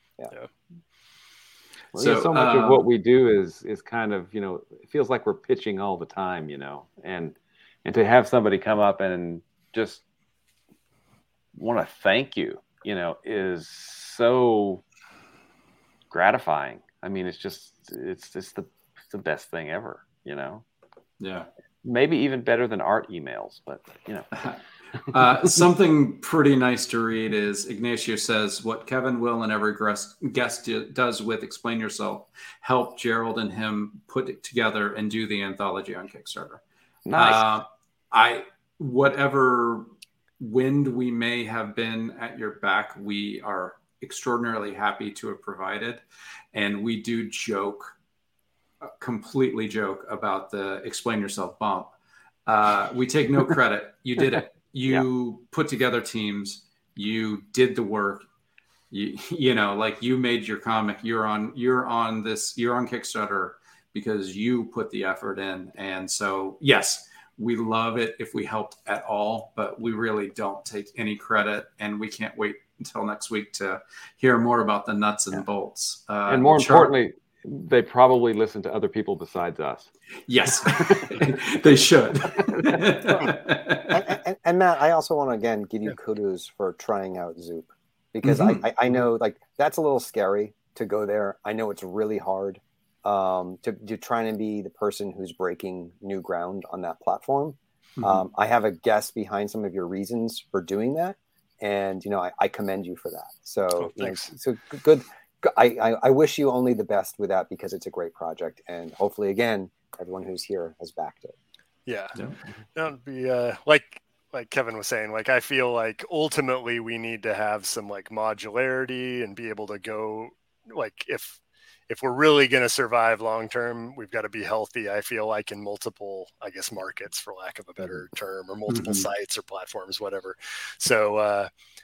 Well, yeah, So, so much um, of what we do is is kind of you know it feels like we're pitching all the time, you know, and and to have somebody come up and just want to thank you, you know, is so gratifying. I mean, it's just it's just the it's the best thing ever, you know. yeah. Maybe even better than art emails, but you know. uh, something pretty nice to read is Ignacio says, What Kevin, Will, and every guest guest does with Explain Yourself help Gerald and him put it together and do the anthology on Kickstarter. Nice. Uh, I, whatever wind we may have been at your back, we are extraordinarily happy to have provided. And we do joke, uh, completely joke about the Explain Yourself bump. Uh, we take no credit. You did it. You put together teams. You did the work. You, you know, like you made your comic. You're on. You're on this. You're on Kickstarter because you put the effort in. And so, yes, we love it if we helped at all, but we really don't take any credit. And we can't wait until next week to hear more about the nuts and bolts. Uh, and more importantly, they probably listen to other people besides us. yes, they should. and, and, and Matt, I also want to again give you kudos for trying out Zoop because Mhm. I, I, I know like that's a little scary to go there. I know it's really hard um, to, to try and be the person who's breaking new ground on that platform. Mhm. Um, I have a guess behind some of your reasons for doing that, and you know I, I commend you for that. So, Oh, you know, so good. I, I, I wish you only the best with that because it's a great project, and hopefully, again, everyone who's here has backed it. Yeah. Yeah. That'd be uh, like like Kevin was saying, like I feel like ultimately we need to have some like modularity and be able to go like if if we're really going to survive long term, we've got to be healthy. I feel like in multiple, I guess, markets for lack of a better term, or multiple Mhm. sites or platforms, whatever. So uh,